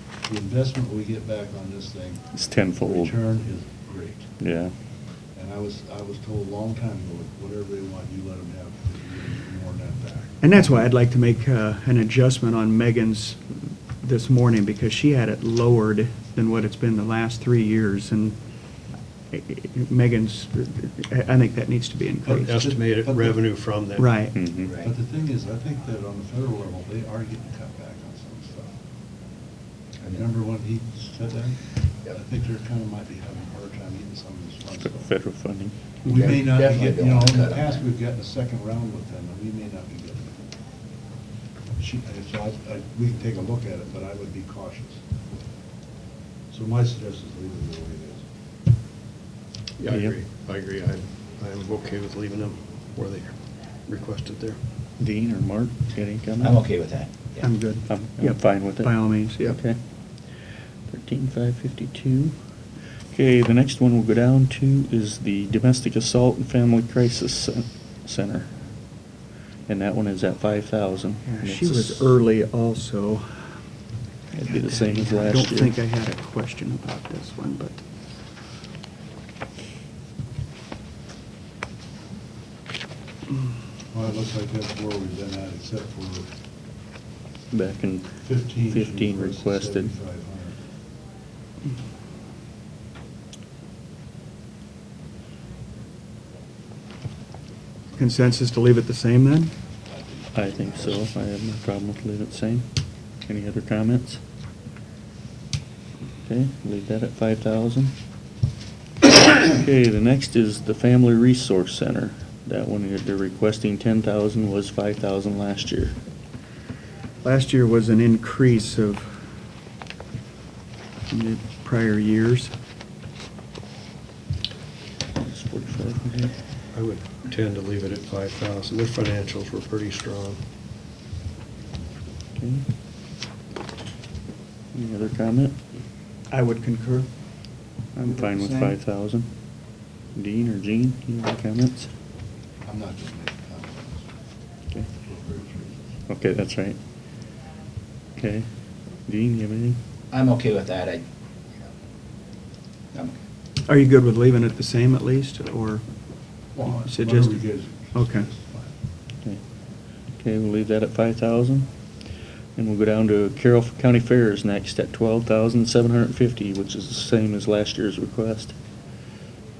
The investment we get back on this thing, It's tenfold. return is great. Yeah, And I was, I was told a long time ago, whatever they want, you let them have, because you're gonna get more than that back. And that's why I'd like to make uh, an adjustment on Megan's this morning, because she had it lowered than what it's been the last three years, and i- i- Megan's, I I think that needs to be But- increased. estimated but the- revenue from that. Right. Mhm. Right. But the thing is, I think that on the federal level, they are getting cut back on some stuff. I Remember when he said that? I Yep. think they're kind of might be having a hard time getting some of this fun Fe- stuff. federal funding. We may not be Definitely don't getting, you know, want to in the cut on past, that. we've gotten a second round with them, and we may not be getting it. She, I- so I, I, we can take a look at it, but I would be cautious. So my suggestion is leave it the way it Yeah, I Yep. agree, I agree, I, I'm okay with leaving them where they requested there. Dean or Mark, got any comment? I'm okay with that. yeah. I'm good. I'm, I'm Yep. fine with it. By all means, yep. Okay. Thirteen five fifty-two. Okay, the next one we'll go down to is the Domestic Assault and Family Crisis Cen- Center. And that one is at five thousand. Yeah, She was early also. It'd be the same as I last year. don't think I had a question about this one, but is. Well, it looks like that's where we've been at, except for Back in fifteen. she fifteen requested. 7,500. consensus to leave it the same then? I think so. I have no problem with leaving it same. Any other comments? Okay, leave that at five thousand. Okay, the next is the Family Resource Center. That one, they're requesting ten thousand, was five thousand last year. Last year was an increase of the prior years. It's forty-five hundred. I would tend to leave it at five thousand, their financials were pretty strong. Okay. Any other comment? I would concur. I'm fine with Same. five thousand. Dean or Jean, any other comments? I'm not just making comments. Okay, for various reasons. Okay, that's right. Okay. Dean, you have anything? I'm okay with that, I, you know, I'm, Are you good with leaving it the same at least, or? Well, whatever Suggest- you guys- Okay. suggest is fine. Okay, Okay, we'll leave that at five thousand. And we'll go down to Carroll County Fairs next at twelve thousand seven hundred and fifty, which is the same as last year's request.